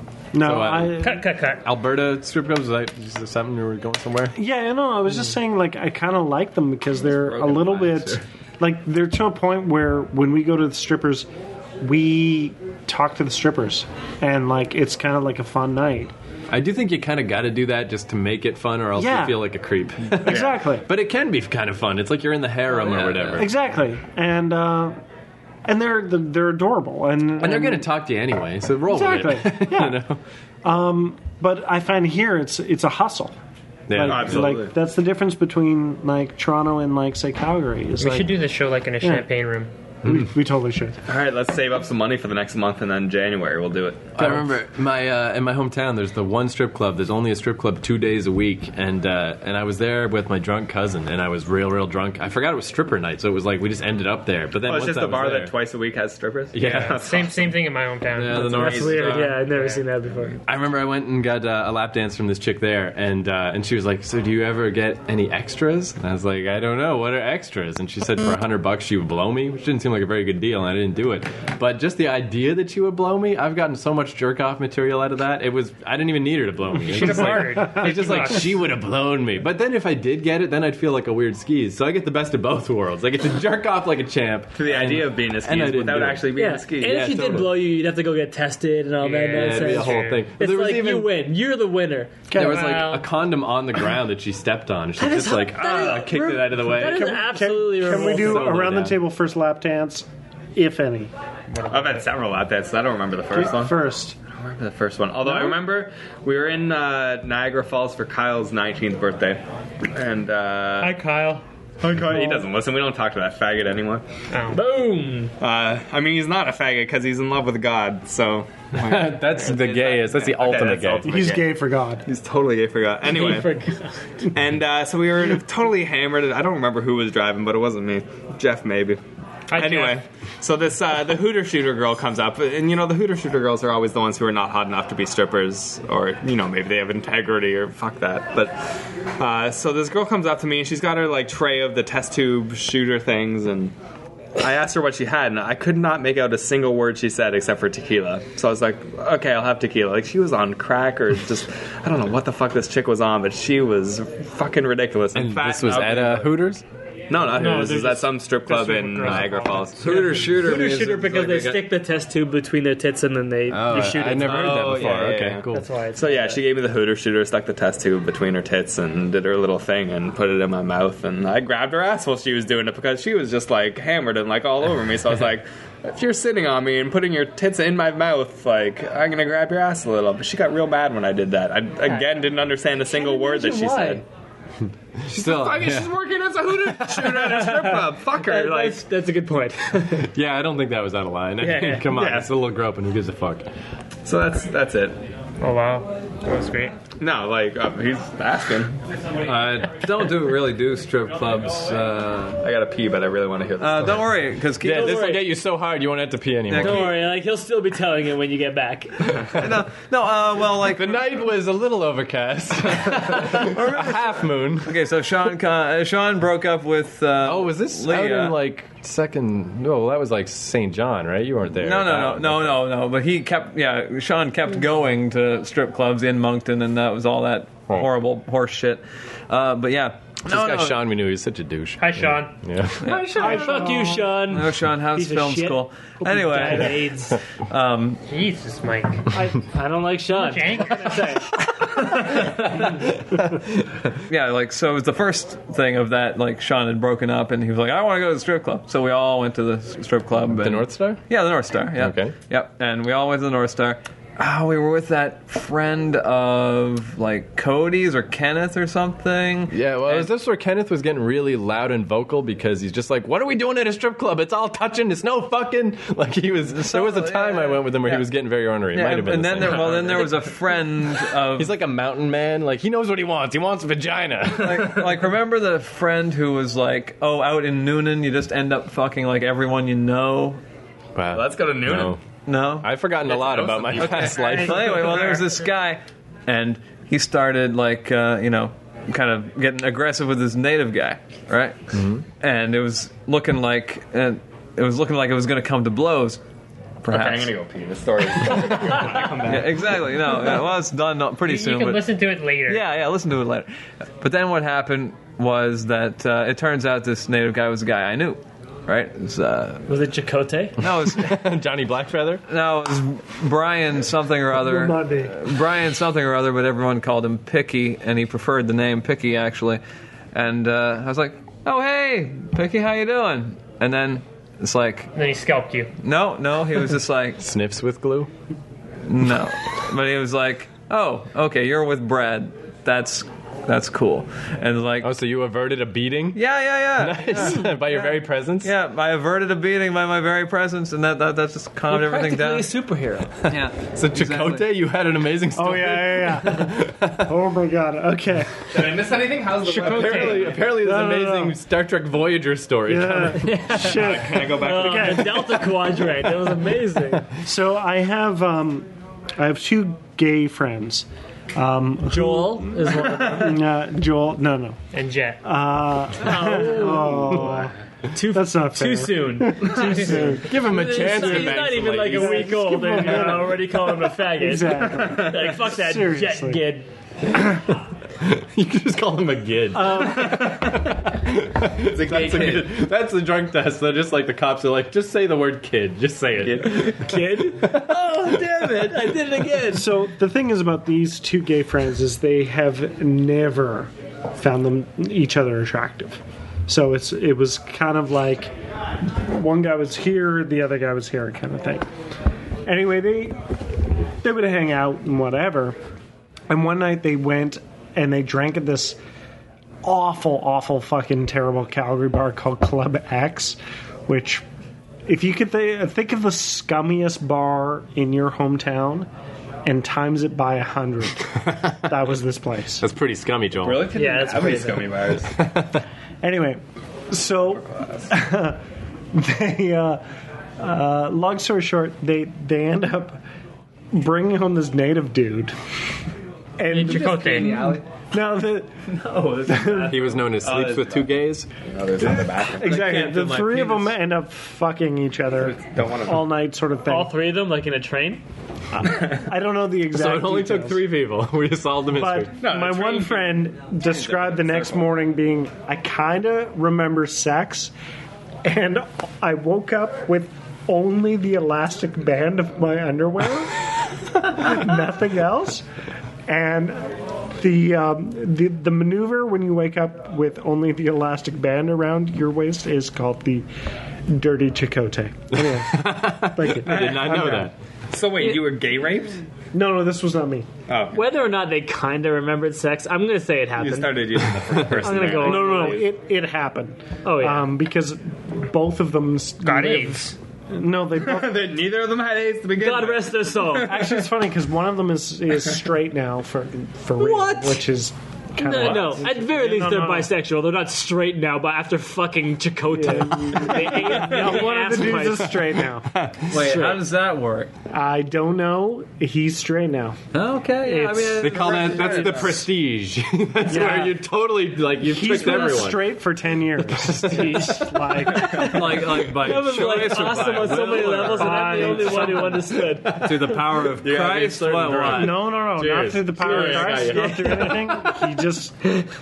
no. So, uh, I, Cut, cut, cut. Alberta strip clubs, like, is there something you were going somewhere? Yeah, I know. I was just saying, like, I kind of like them because they're a broken little glass, bit, sure. like, they're to a point where when we go to the strippers, we talk to the strippers, and like, it's kind of like a fun night. I do think you kind of got to do that just to make it fun, or else Yeah. you feel like a creep. Exactly, but it can be kind of fun. It's like you're in the harem Yeah. or whatever, exactly, and uh, and they're they're adorable, and and they're going to talk to you anyway. So roll with Exactly. it. Yeah. Um, you know? But I find here it's it's a hustle. Yeah. Like, Absolutely. like, that's the difference between like Toronto and like say Calgary. Is We like, should do this show like in a champagne room. we, we totally should. All right, let's save up some money for the next month, and then January we'll do it. I remember my uh, in my hometown. There's the one strip club. There's only a strip club two days a week, and uh, and I was there with my drunk cousin, and I was real, real drunk. I forgot it was stripper night, so it was like we just ended up there. But then Oh, it's once just I a was bar there- that twice a week has strippers. Yeah. Same, same thing in my hometown. Yeah, the That's North- weird. uh, Oh, yeah, I've never seen that before. I remember I went and got uh, a lap dance from this chick there, and uh, and she was like, "So do you ever get any extras?" And I was like, "I don't know. What are extras?" And she said, "For a hundred bucks, she would blow me," which didn't seem like a very good deal, and I didn't do it. But just the idea that she would blow me, I've gotten so much jerk off material out of that. It was I didn't even need her to blow me. It was Should have just like- bartered. It's just like she would have blown me. But then if I did get it, then I'd feel like a weird skis. So I get the best of both worlds. I get to jerk off like a champ. To the idea of being a and I ski didn't without do it. actually being Yeah, a ski. and yeah, if you did totally. blow you, you'd have to go get tested and all that Yeah, It'd nonsense. be a whole thing. It's There was like you even- win. You're the winner. There was like Well- a condom on the ground that she stepped on. She just like that is- ah, kicked it out of the way. That is absolutely Can, can we remorseful. do Totally around the down. table first lap dance, if any? I've had several lap dances. I don't remember the first one. First. I remember the first one. Although I remember we were in uh, Niagara Falls for Kyle's 19th birthday, and uh, Hi, Kyle. he doesn't listen. We don't talk to that faggot anymore. Oh. Boom. Uh, I mean, he's not a faggot because he's in love with God. So that's the gayest. That's the Okay, ultimate that's gay. ultimate He's gay for God. He's totally I forgot. Anyway, I forgot. and uh, so we were totally hammered. I don't remember who was driving, but it wasn't me. Jeff maybe. Hi, anyway, Jeff. so this uh, the Hooter Shooter girl comes up, and you know the Hooter Shooter girls are always the ones who are not hot enough to be strippers, or you know maybe they have integrity or fuck that. But uh, so this girl comes up to me, and she's got her like tray of the test tube shooter things, and I asked her what she had, and I could not make out a single word she said except for tequila. So I was like, okay, I'll have tequila. Like she was on crack or just I don't know what the fuck this chick was on, but she was fucking ridiculous. In And fact, Hmm, this was okay. at uh, Hooters. No, not No, here. This they're is at just- some strip club they're in super gross. Niagara Falls. Hooter shooter. Hooter means shooter it's because like they got- stick the test tube between their tits and then they Oh, you shoot I, I it. never heard that Oh, before. yeah, yeah, okay, yeah. cool. That's why it's So yeah, she gave me the hooter shooter, stuck the test tube between her tits, and did her little thing, and put it in my mouth, and I grabbed her ass while she was doing it because she was just like hammered and like all over me. So I was like, if you're sitting on me and putting your tits in my mouth, like I'm gonna grab your ass a little. But she got real mad when I did that. I again didn't understand a single word that she Imagine why. said. Still, Fucking, yeah. she's working as a hooter shooter at a strip club. Fuck her. That- Like, that's, that's a good point. yeah, I don't think that was out of line. I Yeah, mean, yeah. Come on, Yeah. it's a little grope, and who gives a fuck? so that's that's it. Oh wow, that was great. No, like uh, he's asking. Uh, don't do really do strip clubs. Uh, I gotta pee, but I really want to hear. This Uh, don't worry, because yeah, Keith. this will worry. get you so hard you won't have to pee anymore. Don't worry, like he'll still be telling it when you get back. No, no. Uh, well, like The night was a little overcast. a half moon. okay, so Sean Con- uh, Sean broke up with. Uh, Oh, was this out Leah. in like second? No, that was like St. John, right? You weren't there. No, That no, one. no, no, no, no. But he kept, yeah, Sean kept going to strip clubs in Moncton, and that was all that Right. horrible horse shit. Uh, but yeah, This guy Sean we knew he's such a douche. Hi, Sean. Yeah. Hi, fuck you, Sean. No, Sean, how's Piece of film shit. school? Hope you die of Anyway, AIDS. Jesus, Mike. I, I don't like Sean. Jank. Sorry. yeah, like so it was the first thing of that. Like Sean had broken up, and he was like, "I want to go to the strip club." So we all went to the s- strip club. The and- North Star? Yeah, the North Star. Yeah. Okay. Yep. And we all went to the North Star. Oh, we were with that friend of like Cody's or Kenneth or something. Yeah, well, And- is this where Kenneth was getting really loud and vocal because he's just like, "What are we doing at a strip club? It's all touching. It's no fucking." Like he was. there was a time I went with him where Yeah. he was getting very ornery. It Yeah, might have and, been. and the then same there, well, then there was a friend of He's like a mountain man. Like he knows what he wants. He wants a vagina. like, like remember the friend who was like, oh, out in Noonan, you just end up fucking like everyone you know. wow. Let's go to Noonan. No. No. I've forgotten a lot those about are my people. past life. well, anyway, well, there was this guy, and he started like uh, you know, kind of getting aggressive with this native guy, right? And it was looking like, and it was looking like it was going to come to blows. Okay, Perhaps. I'm gonna go pee. This story. yeah, exactly. No, yeah, well, it's done not pretty You soon. can but- listen to it later. Yeah, yeah, listen to it later. But then what happened was that uh, it turns out this native guy was a guy I knew, right? It was, uh, Was it Chakotay? no, it was, Johnny Blackfeather. no, it was Brian something or other. Will not be. Brian something or other, but everyone called him Picky, and he preferred the name Picky actually. And uh, I was like, "Oh hey, Picky, how you doing?" And then it's like, And then he scalped you. "No, no," he was just like, Sniffs with glue. No, but he was like, "Oh, okay, you're with Brad. That's that's cool." And like, Oh, so you averted a beating? "Yeah, yeah, yeah." By your very presence? Yeah, I averted a beating by my very presence, and that that, that just calmed everything down. superhero. yeah. So, Chakotay, Exactly. you had an amazing story. Oh yeah, yeah, yeah. oh my god. Okay. Did I miss anything? How's the weather? Apparently, apparently this No, no, no. amazing Star Trek Voyager story. Yeah. Uh, Shit. Can I go back to the Oh, the Delta Quadrant. That was amazing. So I have um, I have two gay friends. Um, Joel is one of them. uh, Joel. No, no. And Jet. Oh, Too, That's not fair. too soon. Too soon. Give him a chance. He's Max, not even like a week old, and you're already calling him a faggot. Exactly. Like fuck that Seriously. jet kid. You can just call him a gid. that's, Um, a kid. good- that's the drunk test. They're just like the cops are like, just say the word kid. Just say it. Kid? Oh damn it! I did it again. So the thing is about these two gay friends is they have never found them each other attractive. So it's it was kind of like one guy was here, the other guy was here, kind of thing. Anyway, they they would hang out and whatever. And one night they went and they drank at this awful, awful, fucking terrible Calgary bar called Club X, which if you could th- think of the scummiest bar in your hometown and times it by a hundred, that was this place. That's pretty scummy, Joel. Really? Yeah, that's How many scummy pretty bars? Anyway, so they, uh, uh, long story short, they they end up bringing home this native dude, and Chakotay. Now the He was known as Sleeps with Two Gays. exactly can't the do my three of them penis. end up fucking each other Don't want to. all night sort of thing. All three of them, like in a train. I don't know the exact. So it only took details. three people. We just solved the mystery. But No, my it's one really- friend described the next morning being, I kind of remember sex, and I woke up with only the elastic band of my underwear, nothing else. And the, um, the the maneuver when you wake up with only the elastic band around your waist is called the dirty chicote. Anyway, thank you. I did not know that. So wait, you were gay raped? No, no, this was not me. Whether or not they kind of remembered sex, I'm gonna say it You happened. started using the first person. I'm there. gonna go- No, No, no, no. It, it happened. Oh, yeah. Um, because both of them s- Got live- AIDS. No, they both. no, that neither of them had AIDS to begin. God with. rest their soul. no, Actually, it's funny because one of them is is straight now for for real, What? which is kind of no. At very least, no, they're no. bisexual. They're not straight now, but after fucking Chakotay, they ate no, One of the dudes is ass straight now. Wait, how does that work? I don't know. He's straight now. Okay, yeah, I mean, They call that that's the prestige. that's Yeah. where you totally like you He's tricked been everyone. straight for ten years. He's like like like by That was like choice or awesome by on so will many or levels, and I'm the fine. only one who understood. through the power of I mean, Christ. certain what, drugs. what? no, no, no, not Cheers. through the power Cheers. of Christ, not through anything. He just